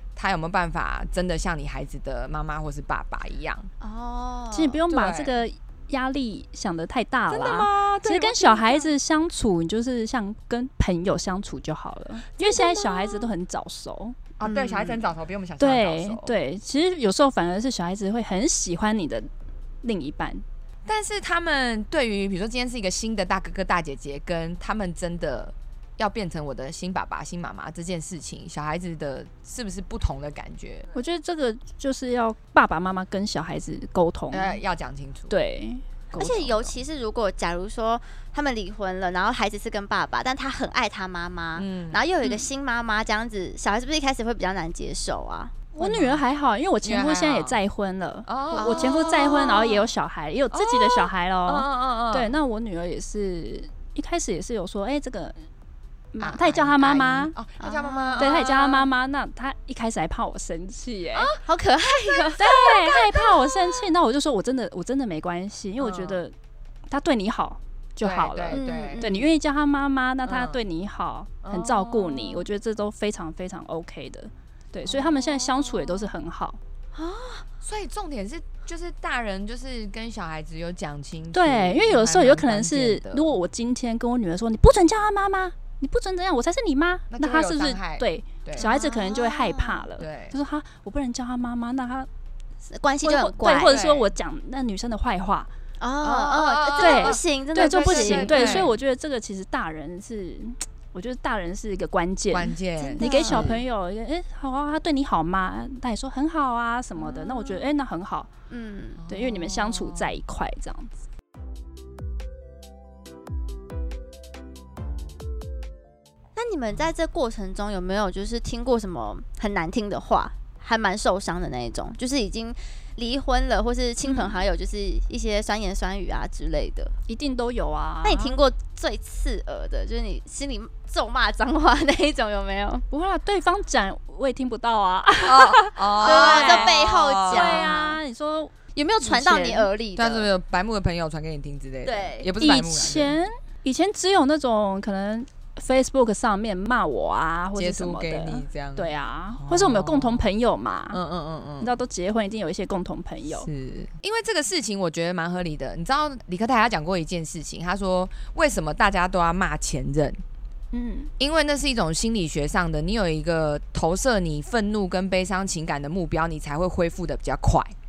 他有没有办法真的像你孩子的妈妈或是爸爸一样。哦，其实不用把这对个压力想得太大真了的啊。吗？其实跟小孩子相处，你就是像跟朋友相处就好了，因为现在小孩子都很早熟。啊，对，小孩子很早熟，比我们想象的早嗯对熟。对，其实有时候反而是小孩子会很喜欢你的另一半。但是他们对于比如说今天是一个新的大哥哥大姐姐，跟他们真的要变成我的新爸爸新妈妈这件事情，小孩子的是不是不同的感觉？我觉得这个就是要爸爸妈妈跟小孩子沟通，呃，要讲清楚。，嗯对，而且尤其是如果假如说他们离婚了，然后孩子是跟爸爸，但他很爱他妈妈，嗯，然后又有一个嗯新妈妈这样子，小孩是不是一开始会比较难接受啊？我会吗女儿还好，因为我前夫现在女儿还也好再婚了，哦我前夫再婚，然后也有小孩，也有自己的小孩哦，喽。哦哦，对，那我女儿也是一开始也是有说，哎，这个妈啊，，她也叫她妈阿妈姨，哦，她叫妈妈，对，她也叫她妈妈，妈。那她一开始还怕我生气哦 耶，好可爱，对，害怕我生气，那我就说我真的我真的没关系，因为我觉得他对你好就对好了。对嗯嗯对嗯对你愿意叫他妈妈，那他嗯对你好，很照顾你，哦我觉得这都非常非常 OK 的。对，所以他们现在相处也都是很好。所以重点是，就是大人就是跟小孩子有讲清楚。对，因为有的时候还蛮有可能是关键，的如果我今天跟我女儿说你不准叫她妈妈，你不准怎样，我才是你妈，那就那会她有是不是伤害对对小孩子可能就会害怕了？对就说哈，我不能叫她妈妈，那她关系就或很或怪对，或者说对我讲那女生的坏话，哦哦哦，哦这真的对不行，真对，的就不对行。对对，对所以我觉得这个其实大人是，我觉得大人是一个关键。关键真的你给小朋友一个，哎、好啊，他对你好吗？他也说很好啊什么的。那我觉得，哎、那很好，嗯，对，因为你们相处在一块这样子。那你们在这过程中有没有就是听过什么很难听的话，还蛮受伤的那一种？就是已经离婚了，或是亲嗯朋好友，就是一些酸言酸语啊之类的。一定都有啊。那你听过最刺耳的，就是你心里咒骂脏话那一种有没有？不会啊？对方讲我也听不到啊。哦 哦对在背后对讲啊，你说有没有传到你耳里对啊，是不的？是白木的朋友传给你听之类的？对也不是白啊以木啦。前以前只有那种可能 Facebook 上面骂我啊，或截者什图么给的你。哦这样。对啊，或是我们有共同朋友嘛，嗯，嗯嗯嗯你知道都结婚一定有一些共同朋友。是因为这个事情，我觉得蛮合理的。你知道李克泰他讲过一件事情，他说为什么大家都要骂前任？嗯，因为那是一种心理学上的，你有一个投射你愤怒跟悲伤情感的目标，你才会恢复的比较快。